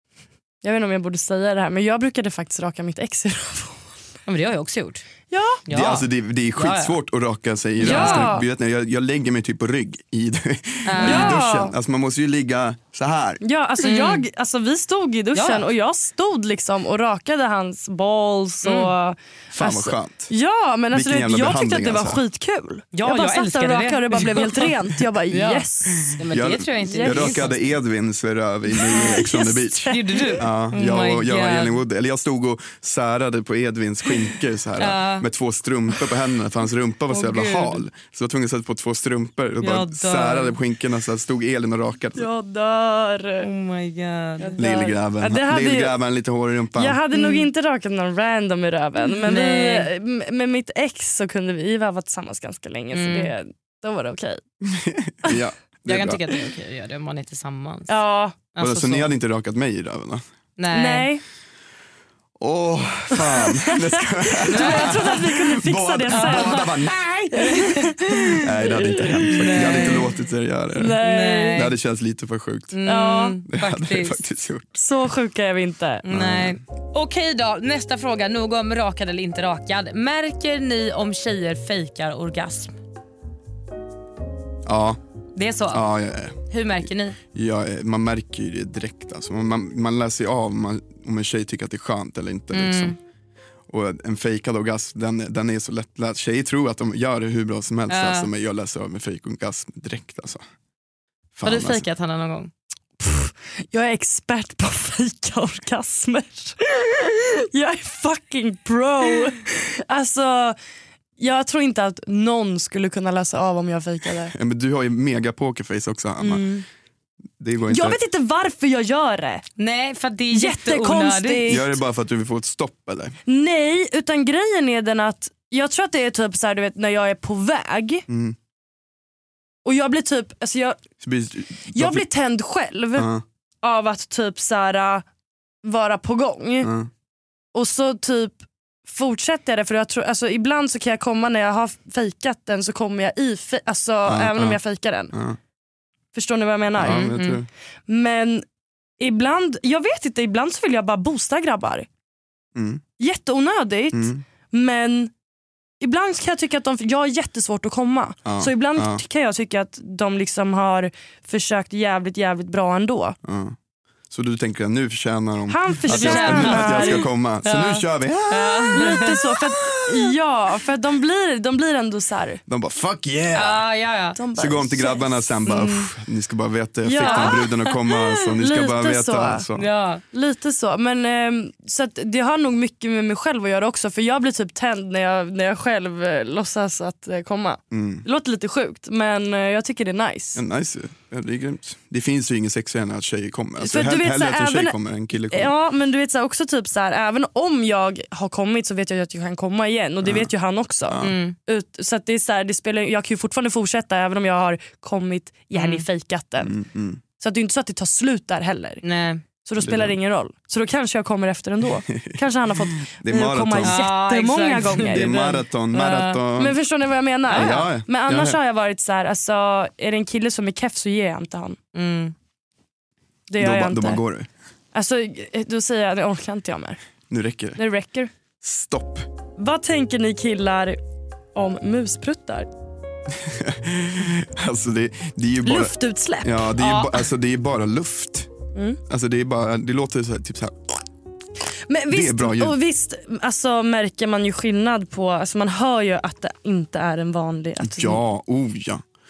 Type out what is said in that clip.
Jag vet inte om jag borde säga det här men jag brukade faktiskt raka mitt ex i rövhålet. Ja, men det har jag också gjort. Ja. Det, alltså, det, det är skitsvårt att raka sig i Ja. röven. Vet ni, Jag, jag lägger mig typ på rygg i, i Ah. duschen. Alltså, man måste ju ligga så här. Ja, alltså Mm. jag, alltså vi stod i duschen Ja. och jag stod liksom och rakade hans balls. Och, Mm. Fan, vad alltså, skönt. Ja, men alltså, Vilken du jävla vet, jag tyckte att behandling, det var alltså. skitkul. Ja, jag bara jag satt där och älskade rakade och det bara blev det. helt rent. Jag bara Ja. yes. Ja, men det tror jag inte. jag Det är rakade Edvins röv i New Ex on the Beach. det. Gjorde du? Ja, Oh jag, och, my jag och God. Elin Wood, eller jag stod och särade på Edvins skinkor så här, Ja. med två strumpor på händerna för hans rumpa var så Åh, jävla Gud. hal. Så jag var tvungen att sätta på två strumpor och Jag bara dör. särade på skinkorna så här, stod Elin och rakade. Så. Jag dör. Oh my god. Ja, Lillgräven, det hade ju- Lillgräven lite hår i rumpan. Jag hade nog inte rakat någon random i röven men vi, Nej. m- med mitt ex så kunde vi, vi har varit tillsammans ganska länge så Mm. det, då var det okej. Ja, det är Jag kan bra. tycka att det är okej att göra det om man är tillsammans. Alltså Ja. Vadå, så, ni hade inte rakat mig i röven? va? Nej. Nej. Åh, fan. Jag skojar. Jag trodde att vi kunde fixa Båda- det sen. båda bara, Nej, det hade inte hänt. faktiskt. Jag hade inte låtit er göra det. Nej. Det hade känts lite för sjukt. Ja, det hade jag faktiskt. faktiskt gjort. Så sjuka är vi inte. Nej. Okej då, nästa fråga. Nog om rakad eller inte rakad. Märker ni om tjejer fejkar orgasm? Ja. Det är så? Ja, ja, ja. Hur märker ni? Ja, eh, man märker ju det direkt. Alltså. Man, man, man läser ju av man, om en tjej tycker att det är skönt eller inte. Mm. Liksom. Och en fejkad orgasm, den, den är så lättläst. Tjejer tror att de gör det hur bra som helst, Ja. alltså, men jag läser av med fejkorgasm direkt. Alltså. Har du alltså. fejkat Hanna någon gång? Jag är expert på fejka orgasmer. Jag är fucking pro. Alltså, jag tror inte att någon skulle kunna läsa av om jag fejkade. Ja, men du har ju mega pokerface också, Hanna. Mm. Det går inte. Jag vet inte varför jag gör det. Nej, för det är jättekonstigt. Gör det bara för att du vill få ett stopp eller? Nej, utan grejen är den att jag tror att det är typ så här, du vet när jag är på väg Mm. och jag blir typ, alltså jag, Så blir- jag blir tänd själv Ja. av att typ så här, äh, vara på gång. Ja. Och så typ fortsätter jag det för jag tror, alltså ibland så kan jag komma när jag har fejkat den så kommer jag i, fe- alltså även om ja. jag fejkar den. Ja. Förstår ni vad jag menar? Ja, men jag tror det. Men ibland, jag vet inte, ibland så vill jag bara boosta grabbar. Mm. Jätteonödigt Mm. men ibland kan jag tycka att de, jag har jättesvårt att komma. Ja, Så ibland ja. kan jag tycka att de liksom har försökt jävligt jävligt bra ändå. Ja. Så du tänker att nu förtjänar de Han Mm. Att, jag, att förtjänar. jag ska komma. Så Ja. nu kör vi. Lite så, för att, ja för att de blir, de blir ändå så här. De bara fuck yeah. ja, ja. De Så går de till grabbarna och sen bara, Mm. "Uff, ni ska bara veta, jag Ja. fick den bruden att komma. Så ni ska Lite bara så. veta. alltså." Så. Ja. Lite så. Men, ehm, så att det har nog mycket med mig själv att göra också för jag blir typ tänd när jag, när jag själv eh, låtsas att eh, komma. Mm. Det låter lite sjukt men eh, jag tycker det är nice. Ja, nice. Ja, det är grymt. Det finns ju ingen sexigare än att tjejer kommer. Alltså, För hell- du vet, hellre så att en tjej även- kommer än en kille kommer. Ja men du vet så här, också typ så här, även om jag har kommit så vet jag ju att jag kan komma igen och det vet ju han också. Mm. Ut, så att det är så här, det spelar, jag kan ju fortfarande fortsätta även om jag har kommit, jag hade Mm. fejkat den. mm. Så att det är inte så att det tar slut där heller. Nej. Så då spelar det ingen roll. Så då kanske jag kommer efter ändå. kanske han har fått Det är mig att maraton. komma jättemånga Ja, exakt. gånger. Det är maraton, maraton. Ja. Men förstår ni vad jag menar? Ja, ja. Men Ja, annars ja. har jag varit så här, alltså, är det en kille som är keff så ger jag inte han. Det gör då, jag ba- inte. då bara går du. Alltså, då säger jag, det orkar inte jag mer. Nu räcker det. Det räcker. Stopp. Vad tänker ni killar om muspruttar? Alltså, det, det är ju bara... Luftutsläpp. Ja, det är, ju Ja. ba- alltså, det är bara luft. Mm. Alltså, det, är bara, det låter så här, typ så här. Men Det är visst, bra ljud. och visst alltså, märker man ju skillnad på, alltså, man hör ju att det inte är en vanlig. Att, Ja, oh ja.